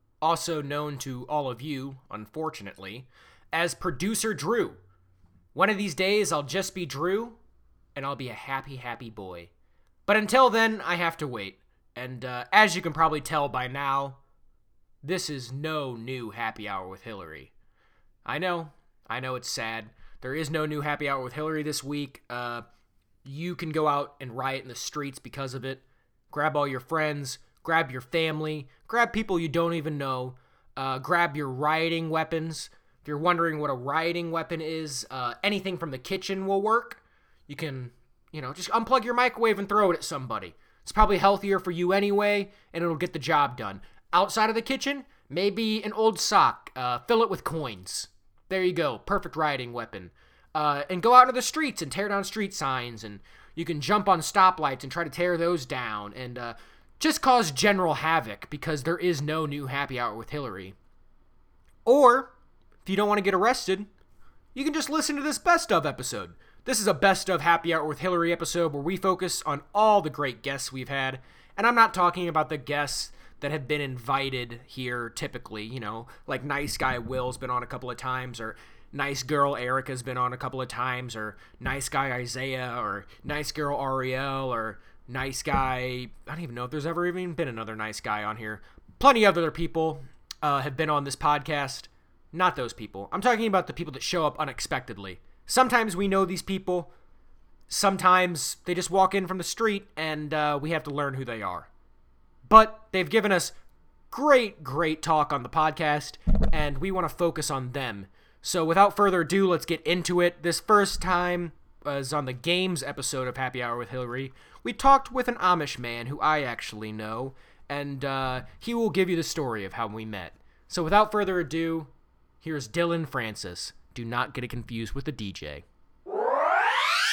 also known to all of you, unfortunately, as Producer Drew. One of these days, I'll just be Drew, and I'll be a happy, happy boy. But until then, I have to wait. And uh, as you can probably tell by now, this is no new happy hour with Hillary. I know, I know it's sad. There is no new happy hour with Hillary this week. Uh, you can go out and riot in the streets because of it. Grab all your friends, grab your family, grab people you don't even know, uh, grab your rioting weapons. If you're wondering what a rioting weapon is, uh, anything from the kitchen will work. You can, you know, just unplug your microwave and throw it at somebody. It's probably healthier for you anyway, and it'll get the job done. Outside of the kitchen, maybe an old sock. Uh, fill it with coins. There you go. Perfect rioting weapon. Uh, and go out into the streets and tear down street signs, and you can jump on stoplights and try to tear those down, and uh, just cause general havoc because there is no new happy hour with Hillary. Or, if you don't want to get arrested, you can just listen to this best of episode. This is a best of happy hour with Hillary episode where we focus on all the great guests we've had. And I'm not talking about the guests that have been invited here typically, you know, like nice guy Will's been on a couple of times or nice girl Erica's been on a couple of times or nice guy Isaiah or nice girl Ariel or nice guy I don't even know if there's ever even been another nice guy on here. Plenty of other people uh, have been on this podcast not those people. I'm talking about the people that show up unexpectedly. Sometimes we know these people. Sometimes they just walk in from the street and uh, we have to learn who they are. But they've given us great, great talk on the podcast, and we want to focus on them. So without further ado, let's get into it. This first time was on the games episode of Happy Hour with Hillary. We talked with an Amish man who I actually know, and uh, he will give you the story of how we met. So without further ado, Here's Dylan Francis. Do not get it confused with the DJ. All